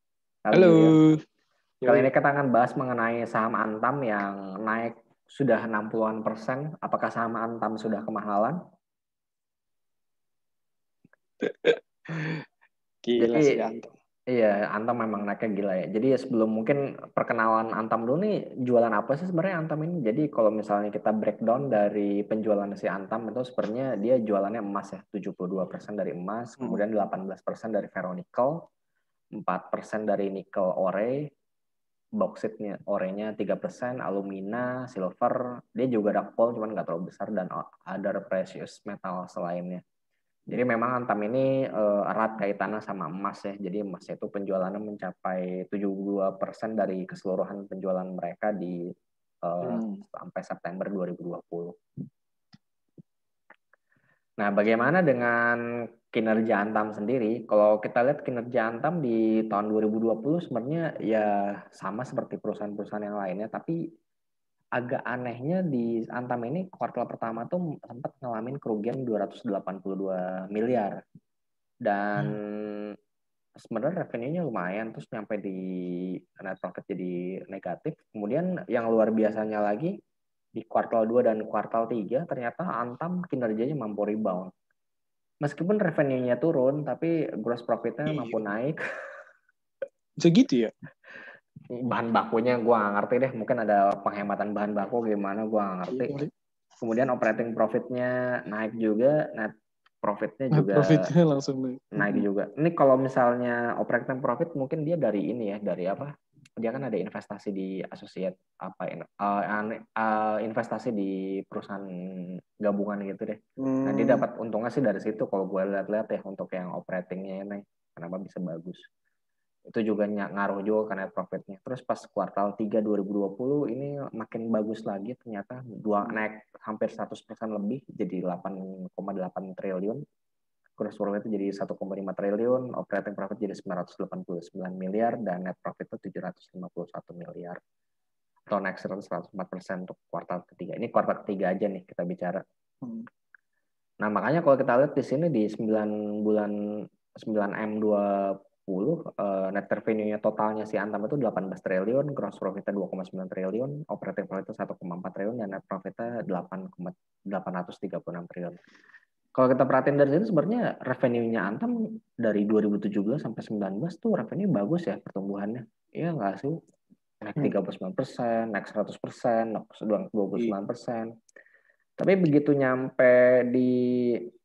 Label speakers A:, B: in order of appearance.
A: Halo.
B: Halo.
A: Julio. Kali ini kita akan bahas mengenai saham Antam yang naik sudah 60-an persen. Apakah saham Antam sudah kemahalan?
B: Gila
A: Jadi-
B: sih Anto.
A: Iya, Antam memang naiknya gila ya. Jadi sebelum mungkin perkenalan Antam dulu nih, jualan apa sih sebenarnya Antam ini? Jadi kalau misalnya kita breakdown dari penjualan si Antam itu sebenarnya dia jualannya emas ya, 72% dari emas,
B: Hmm.
A: kemudian 18% dari ferronikel, 4% dari nikel ore, bauxitnya orenya 3%, alumina, silver, dia juga dark coal cuman nggak terlalu besar dan other precious metal selainnya. Jadi memang Antam ini eh, erat kaitannya sama emas ya. Jadi emas itu penjualannya mencapai 72% dari keseluruhan penjualan mereka di eh,
B: Hmm.
A: sampai September 2020. Nah, bagaimana dengan kinerja Antam sendiri? Kalau kita lihat kinerja Antam di tahun 2020 sebenarnya ya sama seperti perusahaan-perusahaan yang lainnya, tapi agak anehnya di Antam ini kuartal pertama tuh sempat ngalamin kerugian 282 miliar. Dan sebenarnya revenue-nya lumayan terus nyampe di net profit jadi negatif. Kemudian yang luar biasanya lagi di kuartal 2 dan kuartal 3 ternyata Antam kinerjanya mampu rebound. Meskipun revenue-nya turun tapi gross profit-nya
B: Iya.
A: mampu naik.
B: Bisa gitu ya?
A: Bahan bakunya gua nggak ngerti deh, mungkin ada penghematan bahan baku gimana gua nggak ngerti. Kemudian operating profit-nya naik juga, net profit-nya
B: Nah,
A: juga
B: profitnya langsung naik.
A: naik juga. Ini kalau misalnya operating profit mungkin dia dari ini ya, dari apa? Dia kan ada investasi di associate apa uh, uh, investasi di perusahaan gabungan gitu deh. Nah, dia
B: Hmm.
A: dapat untungnya sih dari situ kalau gue lihat-lihat ya untuk yang operatingnya ini kenapa bisa bagus. Itu juga ngaruh juga net profitnya. Terus pas kuartal 3 2020 ini makin bagus lagi ternyata dua naik hampir 100% lebih jadi 8,8 triliun. Gross profit itu jadi 1,5 triliun, operating profit jadi 989 miliar dan net profit itu 751 miliar. Atau naik 104% untuk kuartal ketiga. Ini kuartal ketiga aja nih kita bicara.
B: Hmm.
A: Nah, makanya kalau kita lihat di sini di 9 bulan 9M20 eh, net revenue-nya totalnya si Antam itu 18 triliun, gross profit-nya 2,9 triliun, operating profit-nya 1,4 triliun dan net profit-nya 8,836 triliun. Kalau kita perhatiin dari sini sebenarnya revenue-nya Antam dari 2017 sampai 19 tuh revenue bagus ya pertumbuhannya. Iya nggak sih? Naik 39 persen, naik 100 persen, naik 29 persen. Tapi begitu nyampe di